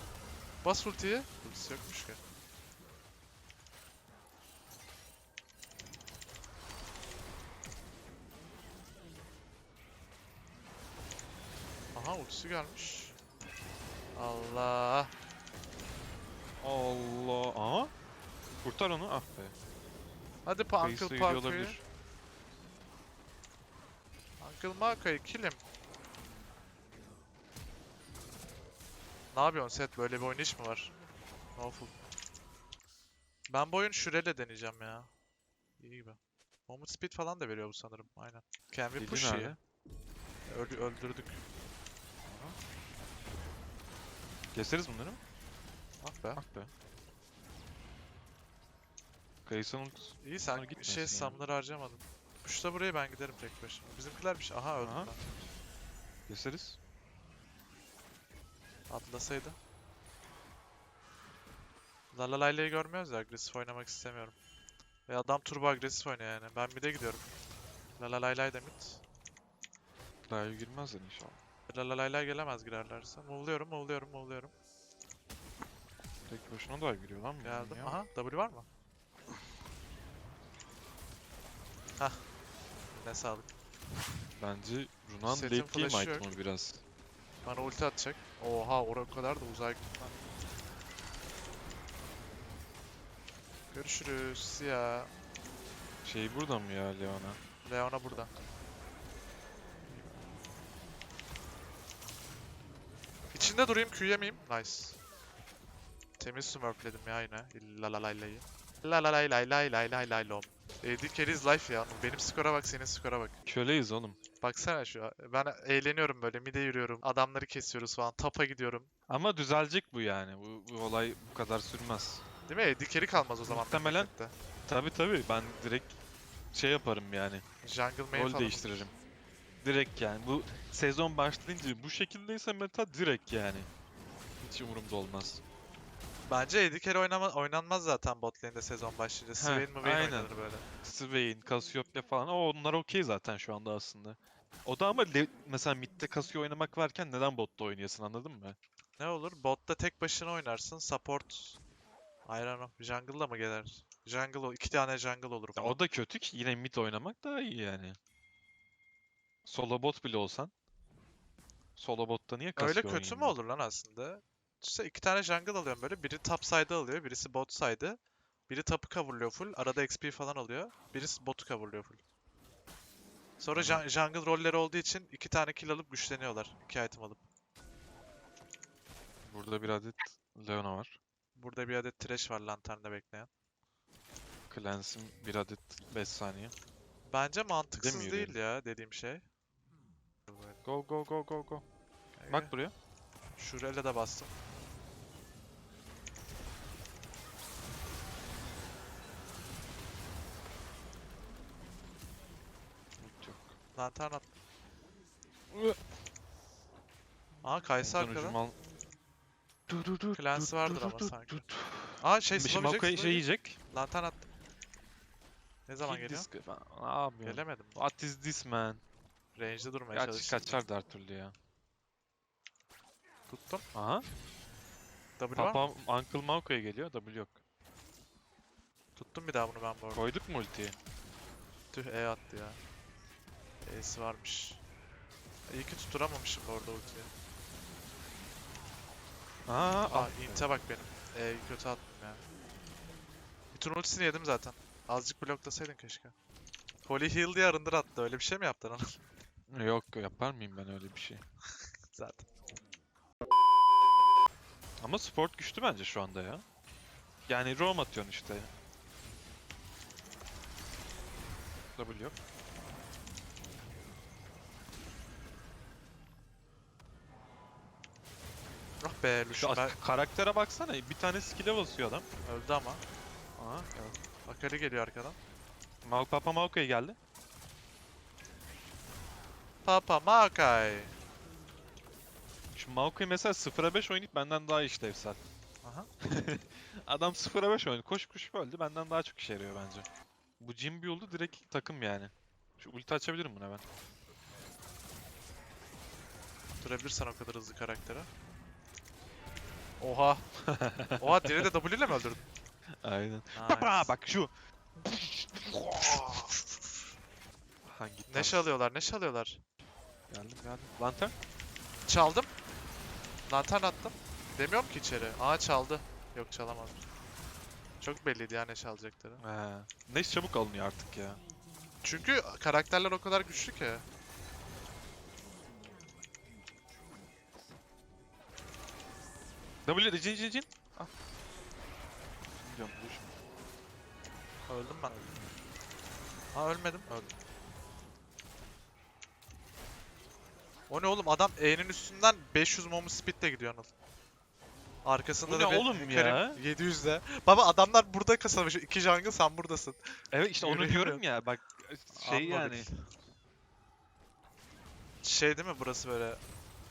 Bas ultiyi. Ultisi yokmuş ki. Ultisi gelmiş. Allah. Allah. Aha. Kurtar onu. Ah be. Hadi pa Kayısı Uncle gidiyor Parker'ı. olabilir. Uncle Marka'yı kilim. Ne yapıyorsun Set? Böyle bir oynayış mı var? No full. Ben bu oyunu Shurel'le deneyeceğim ya. İyi gibi. Moment speed falan da veriyor bu sanırım. Aynen. Can we Bildi push nerede? here? Öldü, öldürdük. Keseriz bunları mı? Ah be. Ah be. Kayısının. İyi sen gitmesin şey yani. summoner harcamadın. Puşla buraya ben giderim tek başıma. Bizimkiler bir şey... Aha öldüm Aha. ben. Keseriz. Atlasaydı. Lalalayla'yı görmüyoruz ya agresif oynamak istemiyorum. Ve adam turbo agresif oynuyor yani. Ben mid'e gidiyorum. Lalalayla da mid. Daha iyi girmezler inşallah. Lalalayla gelemez girerlerse. Move'luyorum, move'luyorum, move'luyorum. Tek başına da giriyor lan. bu Geldim. ya. Aha, W var mı? Hah. Ne sağlık. Bence Runan Setin late game flash'ı yok. item'ı biraz. Bana ulti atacak. Oha, oraya kadar da uzak gitmem. Görüşürüz ya. Şey burada mı ya Leona? Leona burada. İçinde durayım, Q yemeyeyim. Nice. Temiz smurfledim ya yine. Lalalayla'yı. Lalalaylay-lay-lay-lay-lom. AD carries life ya. Benim skora bak, senin skora bak. Köleyiz oğlum. Baksana şu. Ben eğleniyorum böyle. Mide yürüyorum. Adamları kesiyoruz falan. Tapa gidiyorum. Ama düzelecek bu yani. Bu, bu olay bu kadar sürmez. Değil mi? AD carry kalmaz o zaman. Muhtemelen-. Tabi tabi ben direkt şey yaparım yani. Jungle main Rol falan. değiştiririm. Direkt yani. Bu sezon başlayınca bu şekildeyse meta direkt yani. Hiç umurumda olmaz. Bence carry oynama, oynanmaz zaten bot lane'de sezon başlayınca. Swain mi aynen. oynanır böyle. Swain, Cassiopeia falan. O onlar okey zaten şu anda aslında. O da ama mesela midde Casio oynamak varken neden botta oynayasın anladın mı? Ne olur? Botta tek başına oynarsın. Support. I don't know. Jungle'la mı gelir? Jungle iki tane jungle olur Ya o da kötü ki yine mid oynamak daha iyi yani. Solo bot bile olsan. Solo botta niye Casio Öyle kötü mü ben? olur lan aslında? İşte iki tane jungle alıyorum böyle. Biri top side'ı alıyor, birisi bot side'ı. Biri top'u coverlıyor full. Arada XP falan alıyor. Birisi bot'u coverlıyor full. Sonra jun- jungle rolleri olduğu için iki tane kill alıp güçleniyorlar. İki item alıp. Burada bir adet Leona var. Burada bir adet trash var lanternde bekleyen. Clans'im bir adet 5 saniye. Bence mantıksız Demiyor değil yani. ya dediğim şey. Go go go go go. Bak Bak buraya. Şurayla da bastım. Lantern at. Aha Kaysa arkada. al- Du du du Clans'ı du vardır du ama sanki. du du. Aa şey yiyecek, şey yiyecek. Lantern attım. Ne zaman geliyor? yapıyorsun? Gelemedim. What is this man? Range'de durmaya Kaç, çalıştım. kaçardı her türlü ya. Tuttum. Aha. W var mı? Papa Uncle Maokai geliyor. W yok. Tuttum bir daha bunu ben bu arada. Koyduk mu ultiyi? Tüh E attı ya. E'si varmış. İyi ki tutturamamışım bu arada ultiyi. Aa, Aa ah. int'e bak benim. E'yi kötü attım ya. Bütün ultisini yedim zaten. Azıcık bloklasaydın keşke. Holy Heal diye arındır attı. Öyle bir şey mi yaptın Anıl? Yok yapar mıyım ben öyle bir şey? zaten. Ama sport güçlü bence şu anda ya. Yani roam atıyorsun işte. W yok. Ah be Şu Lucian as- karaktere baksana bir tane skill'e basıyor adam. öldü ama. Aha. Akali geliyor arkadan. Mal Papa Maokai geldi. Papa Maokai. Şu Maokai mesela 0'a 5 oynayıp benden daha işlevsel. Aha. Adam 0'a 5 oynadı. Koş koş öldü. Benden daha çok işe yarıyor bence. Bu Jim Build'u direkt takım yani. Şu ulti açabilirim buna ben. Durabilirsen o kadar hızlı karaktere. Oha. Oha diğeri de W ile mi öldürdün? Aynen. Baba bak şu. Hangi Neşe alıyorlar, neşe alıyorlar. Geldim geldim. Lantern? Çaldım. Lantern attım. Demiyorum ki içeri. Aa çaldı. Yok çalamadım. Çok belliydi ya ne çalacakları. He. Neyse çabuk alınıyor artık ya. Çünkü karakterler o kadar güçlü ki. W cin cin cin. Ah. Öldüm ben. Ha ölmedim. Öldüm. O ne oğlum adam E'nin üstünden 500 momu speedle gidiyor Anıl. Arkasında Bu da ne bir oğlum ya? 700'de. Baba adamlar burada kasılmış. İki jungle sen buradasın. Evet işte onu Yürüyemiyorum. diyorum ya bak şey Anladık. yani. Şey değil mi burası böyle?